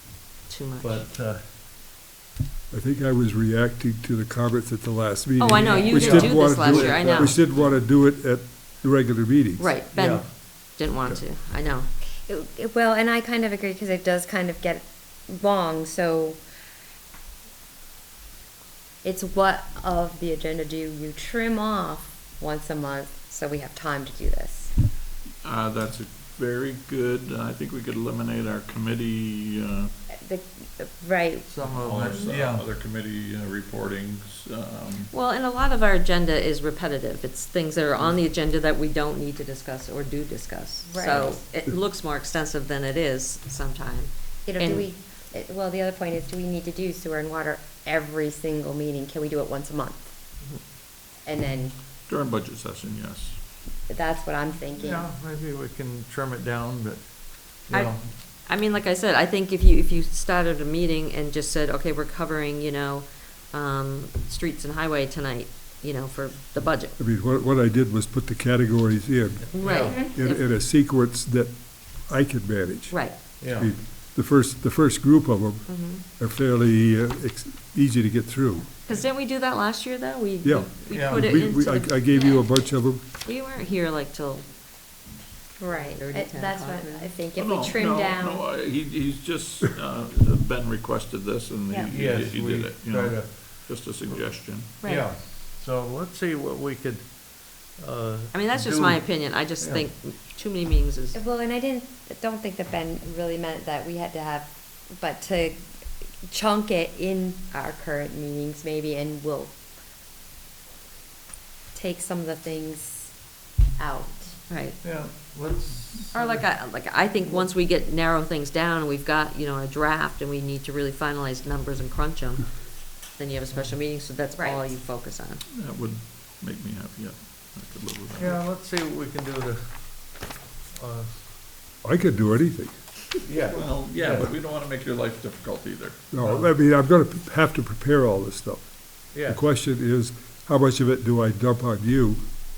too much. but, uh, I think I was reacting to the comments at the last meeting. Oh, I know, you which didn't didn't do wanna this last it- year, I Yeah. know. Which didn't want to do it at the regular meetings. Right, Ben Yeah. didn't want to, I know. It- it- Well, and I kind of agree because it does kind of get long, so it's what of the agenda do you trim off once a month so we have time to do this? Uh, that's a very good, I think we could eliminate our committee, uh, The, right, some all our of, s- it, yeah. other committee uh, reportings, um, Well, and a lot of our agenda is repetitive. It's things that are on the agenda that we don't need to discuss or do discuss. So Right. it looks more extensive than it is sometime. you know, do And- we, it- well, the other point is, do we need to do sewer and water every single meeting? Can we do it once a month? And then, Mm-hmm. during budget session, yes. that's what I'm thinking. Yeah, maybe we can trim it down, but, I- you know, I mean, like I said, I think if you, if you started a meeting and just said, okay, we're covering, you know, um, streets and highway tonight, you know, for the budget. I mean, what, what I did was put the categories in, Right, in, in a sequence that I could manage. right. I yeah. mean, The first, the first group of them Mhm. are fairly uh, ex- easy to get through. Cause didn't we do that last year though? We, Yeah. we Yeah. put it We, into we, I, I the, gave you a bunch of them, we weren't here like till, Right, Thirty, I- ten that's what o'clock, maybe. I think, if No, we Oh, no, trim no, down, uh, He, he's just, uh, Ben requested this and Yeah. he, Yes, he we did it, you try know, to, just a suggestion. right, yeah. So let's see what we could, uh. I mean, that's just do. my opinion. I just Yeah. think too many meetings uh, is, Well, and I didn't, don't think that Ben really meant that we had to have, but to chunk it in our current meetings maybe and we'll take some of the things out. right. Yeah, let's. Or like I, like I think once we get, narrow things down, and we've got, you know, a draft, and we need to really finalize numbers and crunch them, then you have a special meeting, so that's all Right. you focus on. That would make me happy, yeah. I could live with that. Yeah, let's see what we can do to, uh, I could do anything. yeah. Well, yeah, but we don't wanna make your life difficult either. No, I mean, I'm gonna have to prepare all this stuff. Yeah. The question is, how much of it do I dump on you